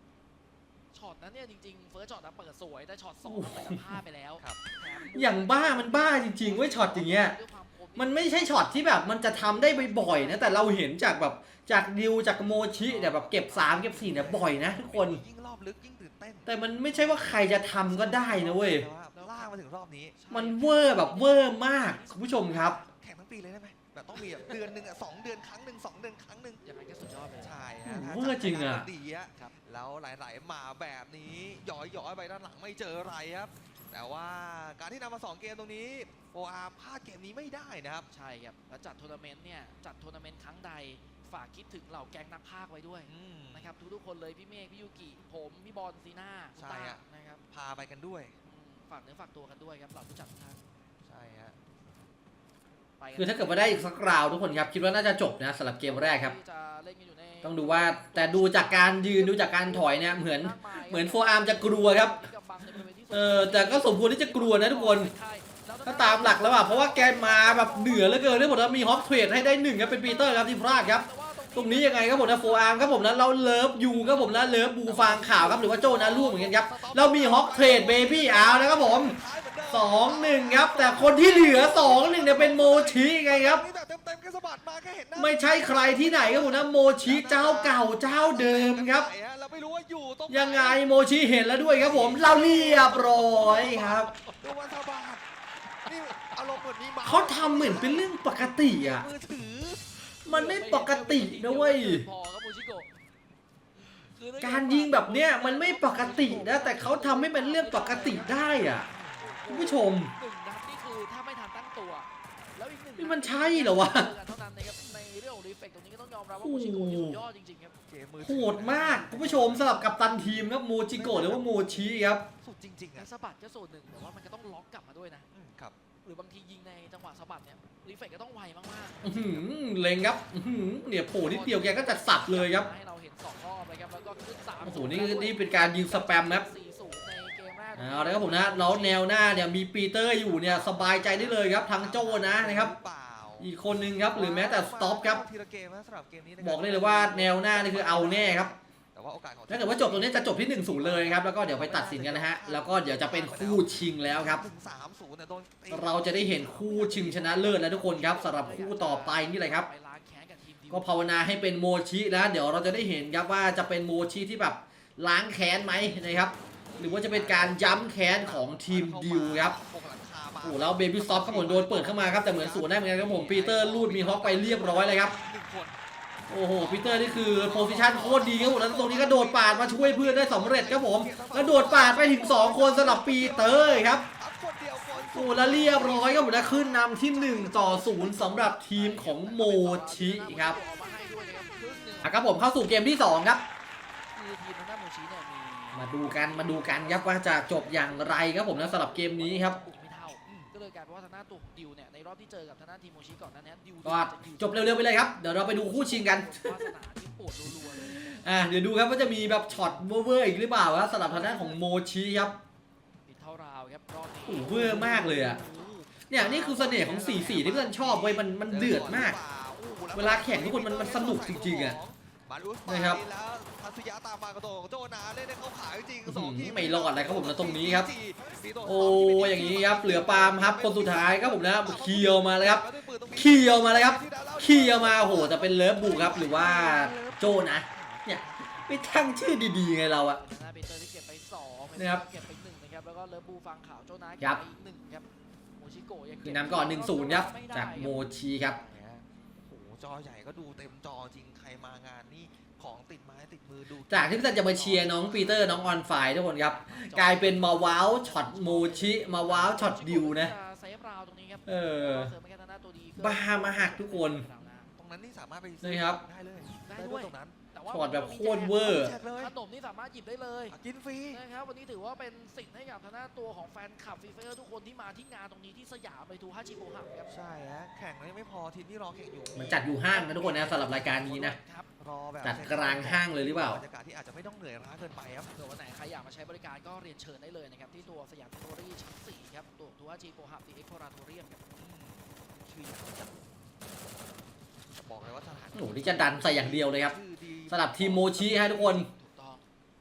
ช็อตนั้นเนี่ยจริงๆเฟิร์สช็อตนะเปิดสวยแต่ช็อตสองมันจะพลาดไปแล้วครับแถมอย่างบ้ามันบ้าจริงๆเว้ยช็อตอย่างเงี้ยด้วยความคมมันไม่ใช่ช็อตที่แบบมันจะทำได้บ่อยๆนะแต่เราเห็นจากแบบจากดิวจากโมชิเนี่ยแบบเก็บ 3 เก็บ4เนี่ยบ่อยนะทุกคนยิ่งรอบลึกยิ่งตื่นเต้นแต่มันไม่ใช่ว่าใครจะทำก็ได้นะเว้ยแต่ว่าลากมาถึงรอบนี้ มันเวอร์แบบเวอร์มากคุณผู้ชมครับ แข่งทั้งปีเลยได้ไหม แบบต้องมีแบบเดือนหนึ่งอะสองเดือนครั้งหนึ่งสองเดือนครั้งหนึ่งอย่างนั้นก็สุดยอดไปเลย ใช่ฮะโอ้โหถ้าเวอร์จริงอะจัดดีอะครับ แล้วหลายๆมาแบบนี้ย้อยย้อยๆไปด้านหลังไม่เจออะไรครับ แต่ว่าการที่นำมาสองเกมตรงนี้โออาร์พลาดเกมนี้ไม่ได้นะครับ ใช่ครับ แล้วจัดทัวร์นาเมนต์เนี่ย จัดทัวร์นาเมนต์ครั้งใด ฝากคิดถึงเหล่าแก๊งนักพากย์ไว้ด้วยอืม นะครับทุกๆคนเลยพี่เมฆพี่ยูกิผมพี่บอลซีน่าคุณใช่ตาอะ นะครับพาไปกันด้วย อืมฝากเนื้อฝากตัวกันด้วยครับเหล่าผู้จัดทุกท่านใช่ฮะไปกัน คือถ้าเกิดว่าได้อีกสักราวทุกคนครับ คิดว่าน่าจะจบนะสำหรับเกมแรกครับที่จะเล่นกันอยู่ในต้องดูว่าแต่ดูจากการยืนดูจากการถอยเนี่ยเหมือนเหมือนโฟอาร์มจะกลัวครับเออแต่ก็สมควรที่จะกลัวนะทุกคนถ้าตามหลักแล้วอะเพราะว่าแกมาแบบเหนือเหลือเกินเรื่องหมดแล้วมีฮอปเทรดให้ได้หนึ่งครับเป็นปีเตอร์ครับที่พลาดครับตรงนี้ยังไงครับผมนะโฟอาร์มครับผมนะเราเลิฟยูครับผมนะเลิฟบูฟางข่าวครับหรือว่าโจนะร่วมเหมือนกันครับเรามีฮอปเทรดเบบี้เอาแล้วครับผม ท้ายเหมือนเดิมสองหนึ่งครับ แต่คนที่เหลือสองหนึ่งเนี่ยเป็นโมชิไงครับ นี่แบบเต็มๆแค่สะบัดมาแค่เห็นหน้าไม่ใช่ใครที่ไหนครับผมนะโมชิเจ้าเก่าเจ้าเดิมครับ ไหนฮะเราไม่รู้ว่าอยู่ตรงหนยังไงโมชิเห็นแล้วด้วยครับผม เราเรียบร้อยครับดูวันสะบัดนี่อารมณ์เหมือนมีหมาเขาทำเหมือนเป็นเรื่องปกติอะ มือถือ มันไม่ปกตินะเว้ย พอครับโมชิโกะคือถ้การยิงแบบเนี้ยมันไม่ปกตินะ แต่เขาทำให้เป็นเรื่องปกติได้อะ คุณผู้ชมหนึ่งนัดนี่คือถ้าไม่ทันตั้งตัว แล้วอีกหนึ่งนี่มันใช่เหรอวะเจอกันเท่านั้นนะครับในเรื่องของรีเฟกตรงนี้ก็ต้องยอมรับว่าโมชิโกะนี่สุดยอดจริงๆครับเกมมือโหดมากคุณผู้ชมสำหรับกัปตันทีมครับโมจิโกะหรือว่าโมชิครับ สุดจริงๆในอะสะบัดก็ส่วนหนึ่งแต่ว่ามันก็ต้องล็อกกลับมาด้วยนะ อืมครับ หรือบางทียิงในจังหวะสะบัดเนี่ยรีเฟกก็ต้องไวมากอื้อหือเล็งครับอื้อหือเนี่ยโผล่นิดเดียวแกก็จัดสับเลยครับ ให้เราเห็นสองรอบเลยครับแล้วก็ขึ้นสามโอ้โหนี่นี่เป็นการยิงสแปมนะครับ สี่ศูนย์ใน เกมแรแรกเอาละครับผมนะแล้วแนวหน้าเนี่ยมีปีเตอร์อยู่เนี่ยสบายใจได้เลยครับทางโจ้นะนะครับ อีกคนนึงครับหรือแม้แต่สต็อปครับบอกได้เลยว่าแนวหน้านี่คือเอาแน่ครับถ้าเกิดว่าจบตรงนี้จะจบที่1นศูนย์เลยครับแล้วก็เดี๋ยวไปตัดสินกันนะฮะแล้วก็เดี๋ยวจะเป็นคู่ชิงแล้วครับ เราจะได้เห็นคู่ชิงชนะเลิศแล้วทุกคนครับสำหรับคู่ต่อไปนี่แหละครับ ก็ภาวนาให้เป็นโมชินะเดี๋ยวเราจะได้เห็นครับว่าจะเป็นโมชิที่แบบล้างแค้นไหมนะครับ หรือว่าจะเป็นการย้ำแค้นของทีมดิวครับโอ้โหหลังคามาโอ้โหแล้วเบบี้ซอฟครับผมโดนเปิดเข้ามาครับแต่เหมือนสวนได้เหมือนกันครับผมปีเตอร์ลูดมีฮอกไปเรียบร้อยเลยครับหนึ่งคนโอ้โหปีเตอร์นี่คือโพซิชันโคตรดีครับผมแล้วตรงนี้ก็โดดปาดมาช่วยเพื่อนได้สำเร็จครับผมแล้วโดดปาดไปถึง 2 คนสำหรับปีเตอร์ครับอัพคนเดียวคนโอ้แล้วเรียบร้อยครับผมนะขึ้นนำที่ 1 ต่อ 0สำหรับทีมของโมชิครับเอามาให้ด้วยนะครับครึ่งหนึ่งอะครับผมเข้าสู่เกมที่ 2 ครับคือทีมทางด้านโมชิเนี่ยมี มาดูกันมาดูกันครับว่าจะจบอย่างไรครับผมนะสำหรับเกมนี้ครับบุกไม่เท่าก็เลยกลายเป็นว่าทางด้านตัวของดิวเนี่ยในรอบที่เจอกับทางด้านทีมโมชิก่อนหนั้นเนี่ยดิวก็จบเร็วๆไปเลยครับเดี๋ยวเราไปดูคู่ชิงกันวาสนาที่ปวดรัวๆเลยนะครับอ่าเดี๋ยวดูครับว่าจะมีแบบช็อตเวอร์ๆอีกหรือเปล่าครับสำหรับทางด้านของโมชิครับปิดเท่าราวครับรอบนี้โอ้โหเวอร์มากเลยอะเนี่ยนี่คือเสน่ห์ของสีสีที่เพื่อนชอบเว้ยมันมันเดือดมาก เวลาแข่งทุกคนมันมันสนุกจริงๆอะมารุสนะครับ จนาเล่นได้เข้าขายจริงอื้อสองหืทีอมไม่รอดเลยครับผมนะตรงนี้ครับมีตัวโอ้อย่างนี้ครับเหลือปาล์มครับคนสุดท้ายครับผมนะเคียวมาเลยครับเคียวมาเลยครับเคียวมาโอ้โหแต่เป็นเลิฟบุกครับหรือว่าโจนะเนี่ยไม่ตั้งชื่อดีๆไงเราอะทางด้านเบเตอร์ที่เก็บไปสองนะครับเก็บไปหนึ่งนะครับแล้วก็เลิฟบูฟังขาวโจนาเก็ครับบไปอีกหนึ่งครับโมชิโกะยังคืเก็อบนำก่อน1-0ครับไม่ได้จากโมชิครับโอ้โหจอใหญ่ก็ดูเต็มจอจริงใครมางานนี่ ของติดไม้ติดมือดูจากที่เพื่อนจะมาเชียร์น้องปีเตอร์น้องออนไฟทุกคนครับ กลายเป็นมาว้าวช็อตโมชิมาว้าวช็อตดิวนะจเซฟราวตรงนี้ครับเออเสริมไปแค่ทางด้านตัวดีบ้ามาหักทุกคน ตรงนั้นนี่สามารถไปนี่ครับได้เลยได้ได้ด้ด้ววยยตรงนั้น แต่ว่าช็อตแบบโคตรเวอร์ แจกเลยขนมนี่สามารถหยิบได้เลยกินฟรี นะครับวันนี้ถือว่าเป็นสิทธิ์ให้กับทางด้านตัวของแฟนคลับฟีเฟอร์ทุกคนที่มาที่งานตรงนี้ที่สยามเลยทูฮาชิโบหับครับใช่ฮะแข่งแล้วยังไม่พอทีมที่รอแข่งอยู่มันจัดอยู่ห้างนะทุกคนนะสำหรับรายการนี้นะ ครับรอแบบจัดกลางห้างเลยหรือเปล่า บรรยากาศที่อาจจะไม่ต้องเหนื่อยล้าเกินไปครับเผื่อวันไหนใครอยากมาใช้บริการก็เรียนเชิญได้เลยนะครับที่ตัวสยามเทคโนโลยีชั้น4ครับตัวทูฮาชิโบหับที่เอ็กโพราโทเรียมครับชื่อใหญ่จัง บอกเลยว่าสถานโอ้โหนี่จะดันใส่อย่างเดียวเลยครับชื่อดีสำหรับทีมโมชิฮะทุกคนถูกต้อง